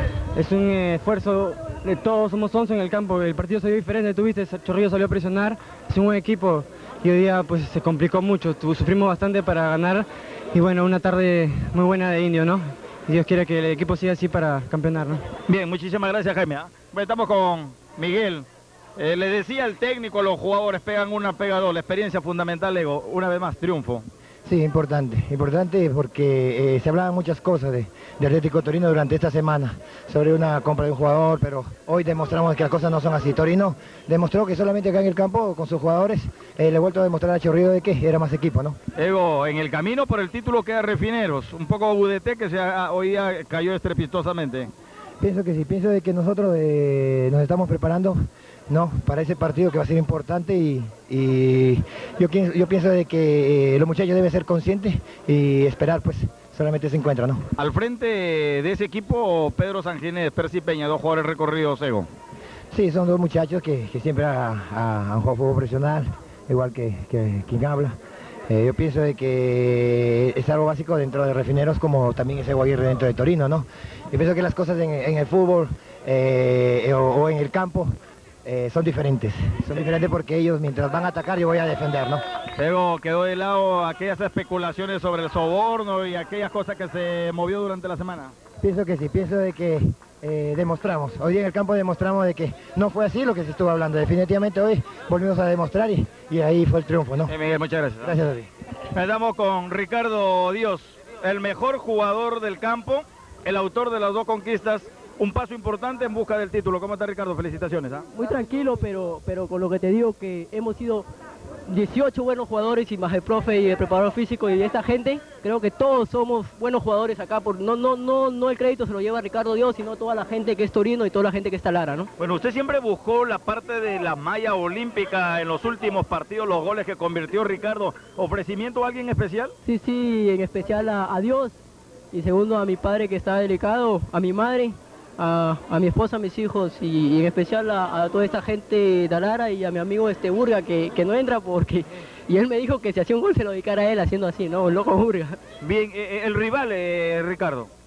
es un esfuerzo de todos, somos 11 en el campo. El partido dio diferente, tuviste, Chorrillo salió a presionar, es un buen equipo y hoy día pues se complicó mucho, sufrimos bastante para ganar y bueno, una tarde muy buena de Indio, ¿no? Dios quiere que el equipo siga así para campeonar, ¿no? Bien, muchísimas gracias Jaime. ¿ah? Estamos con Miguel. Eh, le decía al técnico, los jugadores pegan una, pega dos, la experiencia fundamental, Ego, una vez más, triunfo. Sí, importante, importante porque eh, se hablaban muchas cosas de, Atlético Torino durante esta semana, sobre una compra de un jugador, pero hoy demostramos que las cosas no son así. Torino demostró que solamente acá en el campo, con sus jugadores, eh, le he vuelto a demostrar a Chorrillo de que era más equipo, ¿no? Ego, en el camino por el título queda Refineros, un poco UDT que se hoy día cayó estrepitosamente. Pienso que sí, pienso de que nosotros eh, nos estamos preparando no, para ese partido que va a ser importante y, yo, yo, pienso de que eh, los muchachos deben ser conscientes y esperar, pues solamente se encuentra, ¿no? Al frente de ese equipo, Pedro Sanginés, Percy Peña, dos jugadores recorridos, Ego. Sí, son dos muchachos que, siempre han, jugado fútbol profesional, igual que, quien habla. Eh, yo pienso de que es algo básico dentro de Refineros como también ese Aguirre dentro de Torino, ¿no? Yo pienso que las cosas en, el fútbol eh, o en el campo eh, son diferentes. Son diferentes porque ellos mientras van a atacar yo voy a defender, ¿no? Luego quedó de lado aquellas especulaciones sobre el soborno y aquellas cosas que se movió durante la semana. Pienso que sí, pienso de que eh, demostramos, hoy en el campo demostramos de que no fue así lo que se estuvo hablando. Definitivamente hoy volvimos a demostrar y, ahí fue el triunfo, ¿no? Miguel, muchas gracias. Gracias a ti. Estamos con Ricardo Dios, el mejor jugador del campo, el autor de las dos conquistas un paso importante en busca del título. ¿Cómo está Ricardo? Felicitaciones. ¿ah? Muy tranquilo, pero, pero con lo que te digo que hemos sido 18 buenos jugadores y más el profe y el preparador físico y esta gente, creo que todos somos buenos jugadores acá, por, no, no, no, no el crédito se lo lleva Ricardo Dios, sino toda la gente que es Torino y toda la gente que está Lara, ¿no? Bueno, usted siempre buscó la parte de la malla olímpica en los últimos partidos, los goles que convirtió Ricardo. ¿Ofrecimiento a alguien especial? Sí, sí, en especial a, a Dios y segundo a mi padre que está delicado, a mi madre, a, a mi esposa, a mis hijos y, y en especial a, a, toda esta gente de Lara y a mi amigo este Burga que, que no entra porque... Y él me dijo que si hacía un gol se lo dedicara a él haciendo así, ¿no? Loco Burga. Bien, eh, el rival, eh, Ricardo.